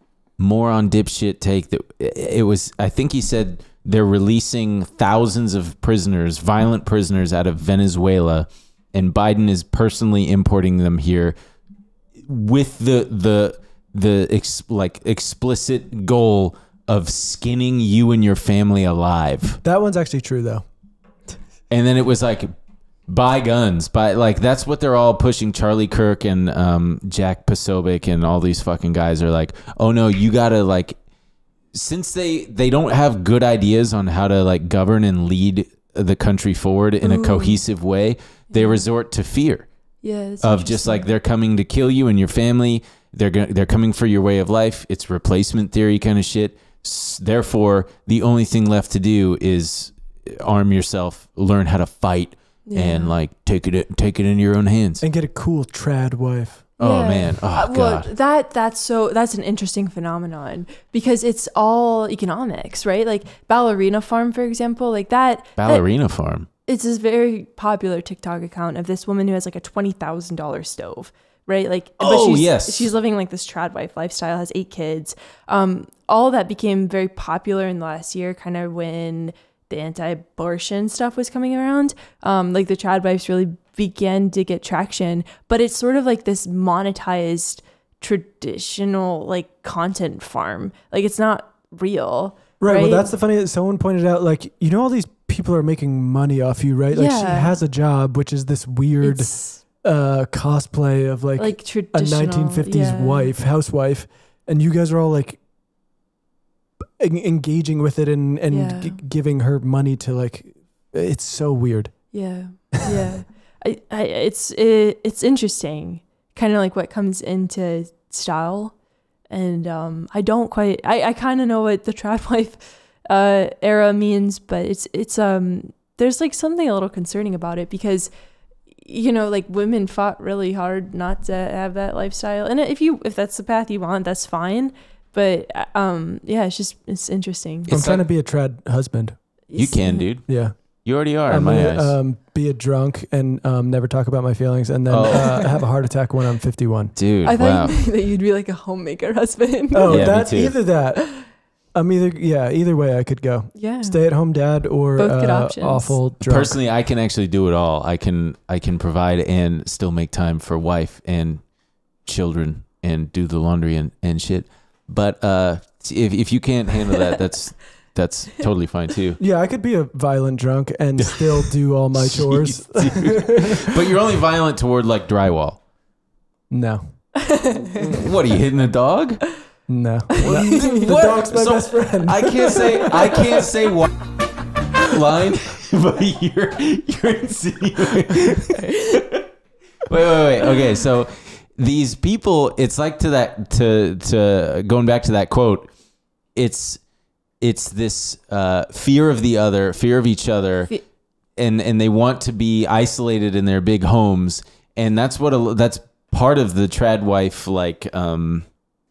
moron dipshit take that it was. I think he said they're releasing thousands of prisoners, violent prisoners, out of Venezuela, and Biden is personally importing them here with the the the ex, like explicit goal of skinning you and your family alive. That one's actually true though. And then it was like buy guns, buy like that's what they're all pushing. Charlie Kirk and um, Jack Posobiec and all these fucking guys are like, oh no, you gotta like since they they don't have good ideas on how to like govern and lead the country forward in a cohesive way, they resort to fear yeah of just like they're coming to kill you and your family. They're go- they're coming for your way of life. It's replacement theory kind of shit. S- Therefore, the only thing left to do is arm yourself, learn how to fight, and like take it take it in your own hands. And get a cool trad wife. Oh Yeah. man, oh Uh, well, god. that that's so that's an interesting phenomenon because it's all economics, right? Like Ballerina Farm, for example, like that. that- Ballerina farm. it's this very popular TikTok account of this woman who has like a twenty thousand dollar stove, right? Like, Oh, she's, yes. she's living like this trad wife lifestyle, has eight kids. Um, all that became very popular in the last year, kind of when the anti-abortion stuff was coming around. Um, like the trad wives really began to get traction, but it's sort of like this monetized traditional like content farm. Like it's not real. Right. Well, that's the funny that someone pointed out. Like, you know, all these people are making money off you, right? Like, she has a job, which is this weird It's uh, cosplay of like, like a 1950s yeah. wife, housewife, and you guys are all like en- engaging with it and and Yeah. g- giving her money to like. It's so weird. Yeah, yeah. I, I, it's it, it's interesting, kind of like what comes into style, and um, I don't quite. I, I kind of know what the trad wife uh, era means, but it's it's um there's like something a little concerning about it because you know like women fought really hard not to have that lifestyle, and if you if that's the path you want, that's fine. But um yeah, it's just it's interesting. I'm It's trying like- to be a trad husband. You can, dude. Yeah. You already are in I'm my gonna eyes. um, be a drunk and um, never talk about my feelings, and then Oh. uh, have a heart attack when I'm 51. dude, I wow. thought that you'd be like a homemaker husband. Oh, Yeah, that's either that. I'm either yeah, either way I could go. yeah. Stay at home dad or Both good uh, awful drunk. Personally, I can actually do it all. I can I can provide and still make time for wife and children and do the laundry and, and shit. But uh, if if you can't handle that, that's that's totally fine too. Yeah, I could be a violent drunk and still do all my chores. Jeez, But you're only violent toward like drywall. no, What are you hitting the dog? no. the What? dog's my So, best friend. I can't say I can't say what line, but you're you're insinuating. wait, wait, wait. Okay, so these people, it's like to that to to going back to that quote. It's it's this uh, fear of the other, fear of each other, Fe- and and they want to be isolated in their big homes, and that's what a, that's part of the trad wife like. Um,